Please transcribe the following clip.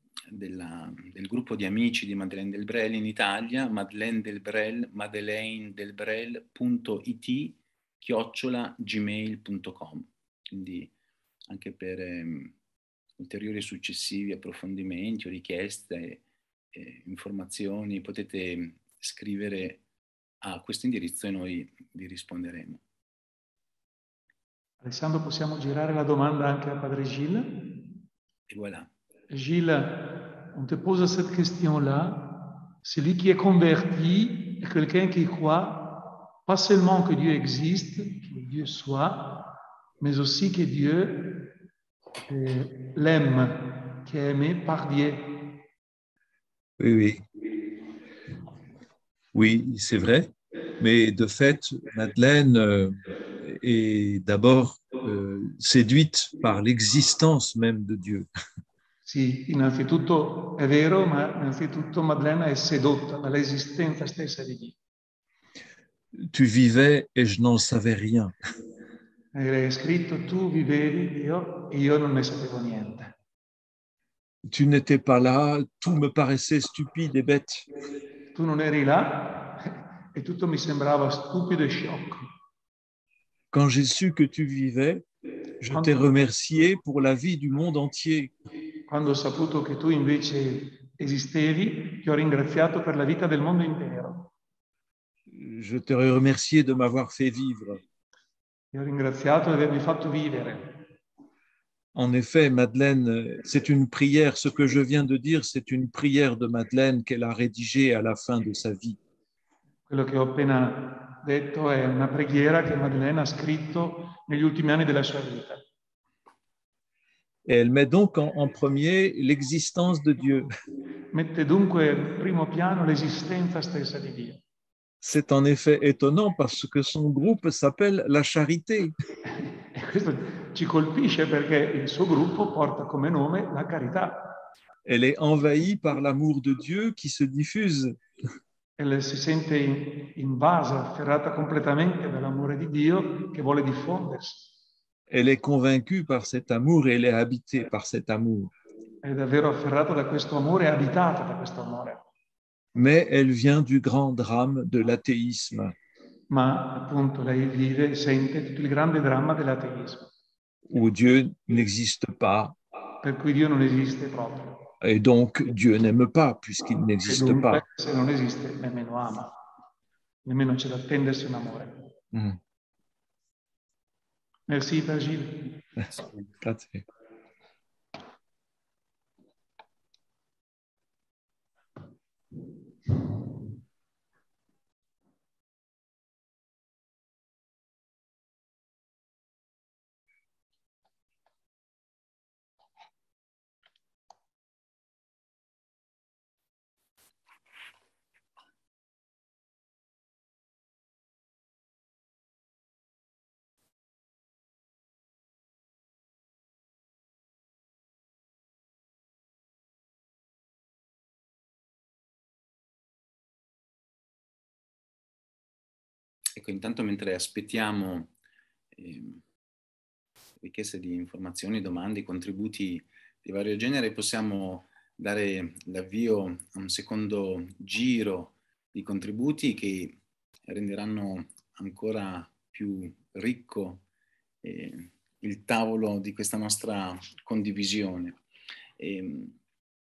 della, del gruppo di amici di Madeleine Del Brel in Italia, madeleinedelbrel.it del Brel, madeleindelbrel.it chiocciola gmail.com. Quindi anche per eh, ulteriori successivi approfondimenti o richieste, eh, informazioni, potete scrivere a questo indirizzo e noi vi risponderemo. Alessandro, possiamo girare la domanda anche a Padre Gilles Et voilà. Gilles, on te pose cette question-là. Celui qui est converti quelqu'un qui croit pas seulement que Dieu existe, que Dieu soit, mais aussi que Dieu euh, l'aime, qui est aimé par Dieu. Oui, oui. Oui, c'est vrai. Mais de fait, Madeleine euh, est d'abord euh, séduite par l'existence même de Dieu. Sì, innanzitutto è vero, ma innanzitutto Madeleine è sedotta dall'esistenza stessa di Dio. Tu vivais et je n'en savais rien. È scritto tu vivevi Dio e io non ne sapevo niente. Tu n'étais pas là, tout me paraissait stupide et bête. Tu non eri là e tutto mi sembrava stupido e sciocco. Quand j'ai su que tu vivais, je t'ai remercié pour la vie du monde entier. Quando ho saputo che tu invece esistevi, ti ho ringraziato per la vita del mondo intero. Je t'ai remercié de m'avoir fait vivre. En effet, Madeleine, c'est une prière, ce que je viens de dire, c'est une prière de Madeleine qu'elle a rédigée à la fin de sa vie. Quello che ho appena detto è una preghiera che Madeleine ha scritto negli ultimi anni della sua vita. Et elle met donc en, en premier l'existence de Dieu. Mette dunque in primo piano l'esistenza stessa di Dio. C'est en effet étonnant parce que son groupe s'appelle La Charité. E. Elle est envahie par l'amour de Dieu qui se diffuse. E si sente invasa, afferrata completamente dall'amore di Dio che vuole diffondersi. Elle est convaincue par cet amour et elle est habitée par cet amour. È davvero afferrata da questo amore, è abitata da questo amore. Mais elle vient du grand drame de l'athéisme, Ma appunto lei vive, sente tutto il grande dramma dell'ateismo, où Dieu n'existe pas per cui Dio non esiste proprio. et donc Dieu n'aime pas puisqu'il E n'existe pas. se non esiste, nemmeno ama, nemmeno c'è da attendersi un amore. Mm. Merci, Gilles. Grazie. Ecco, intanto mentre aspettiamo ehm, richieste di informazioni, domande, contributi di vario genere, possiamo dare l'avvio a un secondo giro di contributi che renderanno ancora più ricco eh, il tavolo di questa nostra condivisione. E,